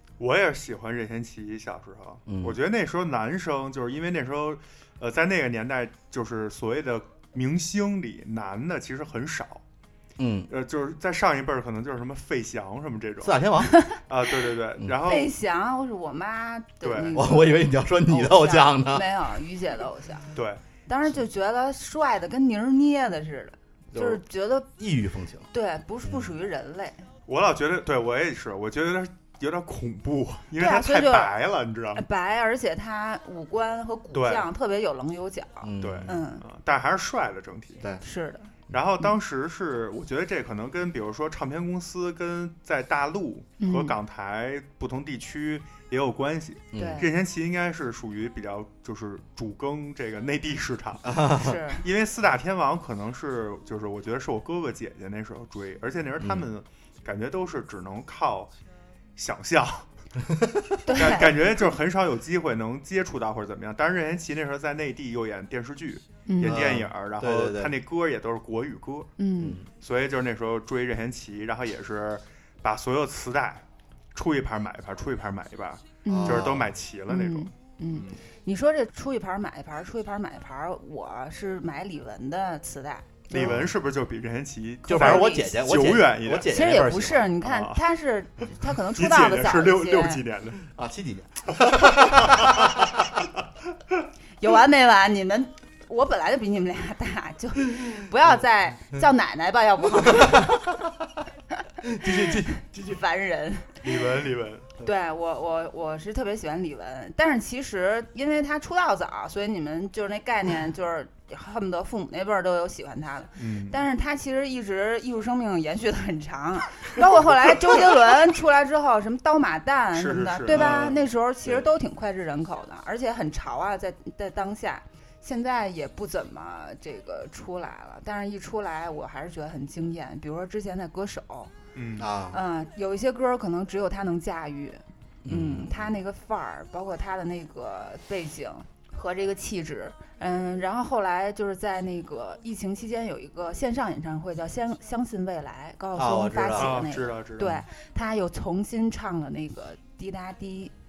我也喜欢任贤齐，小时候，嗯我觉得那时候男生就是因为那时候，呃，在那个年代，就是所谓的明星里，男的其实很少，嗯，呃，就是在上一辈儿可能就是什么费翔什么这种四大天王，啊、对对对，嗯然后费翔，我是我妈的对那个我我以为你要说你的偶像呢，没有于姐的偶像，对当时就觉得帅的跟泥儿捏的似的，就就是是觉得异域风情。对，不是不嗯属于人类。我老觉得，对我也是，我觉得有点有点恐怖，因为对啊他所以太就是白了，你知道吗？呃白，而且他五官和骨对相特别有棱有角。嗯，对嗯，啊，但还是帅了整体。是的，然后当时是，我觉得这可能跟比如说唱片公司跟在大陆和嗯港台不同地区也有关系。对嗯任贤齐应该是属于比较就是主耕这个内地市场，是，因为四大天王可能是就是我觉得是我哥哥姐姐那时候追，而且那时候他们感觉都是只能靠想象， 感对，感觉就是很少有机会能接触到或者怎么样。但是任贤齐那时候在内地又演电视剧、演嗯电影儿，然对后对对他那歌也都是国语歌，嗯，所以就是那时候追任贤齐，然后也是把所有磁带出一盘买一盘，出一盘买一盘，嗯就是都买齐了那种。嗯。嗯，你说这出一盘买一盘，出一盘买一盘，我是买李玟的磁带，李玟是不是就比任贤齐就反正我可以姐姐，我姐久远一点我姐其实姐那辈也儿不喜欢是，你看啊他是 他可能你出道姐的姐早是六六一几些，年的？啊，七几年有完没完？你们。我本来就比你们俩大，就不要再 叫奶奶吧，要不好继续继续继续，烦人。李玟，李 玟，对我，我我是特别喜欢李玟，但是其实因为她出道早，所以你们就是那 概念，就是恨不得父母那辈儿都有喜欢她的。嗯，但是她其实一直艺术生命延续的很长，包括后来周杰伦出来之后，什么刀马旦是什么的，是是对吧？嗯那时候其实对都挺脍炙人口的，而且很潮啊，在在当下。现在也不怎么这个出来了，但是一出来我还是觉得很惊艳。比如说之前的歌手，嗯啊，嗯，有一些歌儿可能只有他能驾驭，嗯嗯，他那个范儿，包括他的那个背景和这个气质，嗯，然后后来就是在那个疫情期间有一个线上演唱会叫《相相信未来》，高啊晓我松知发道起啊的，那知个，道知道，对他又重新唱了那个滴答滴，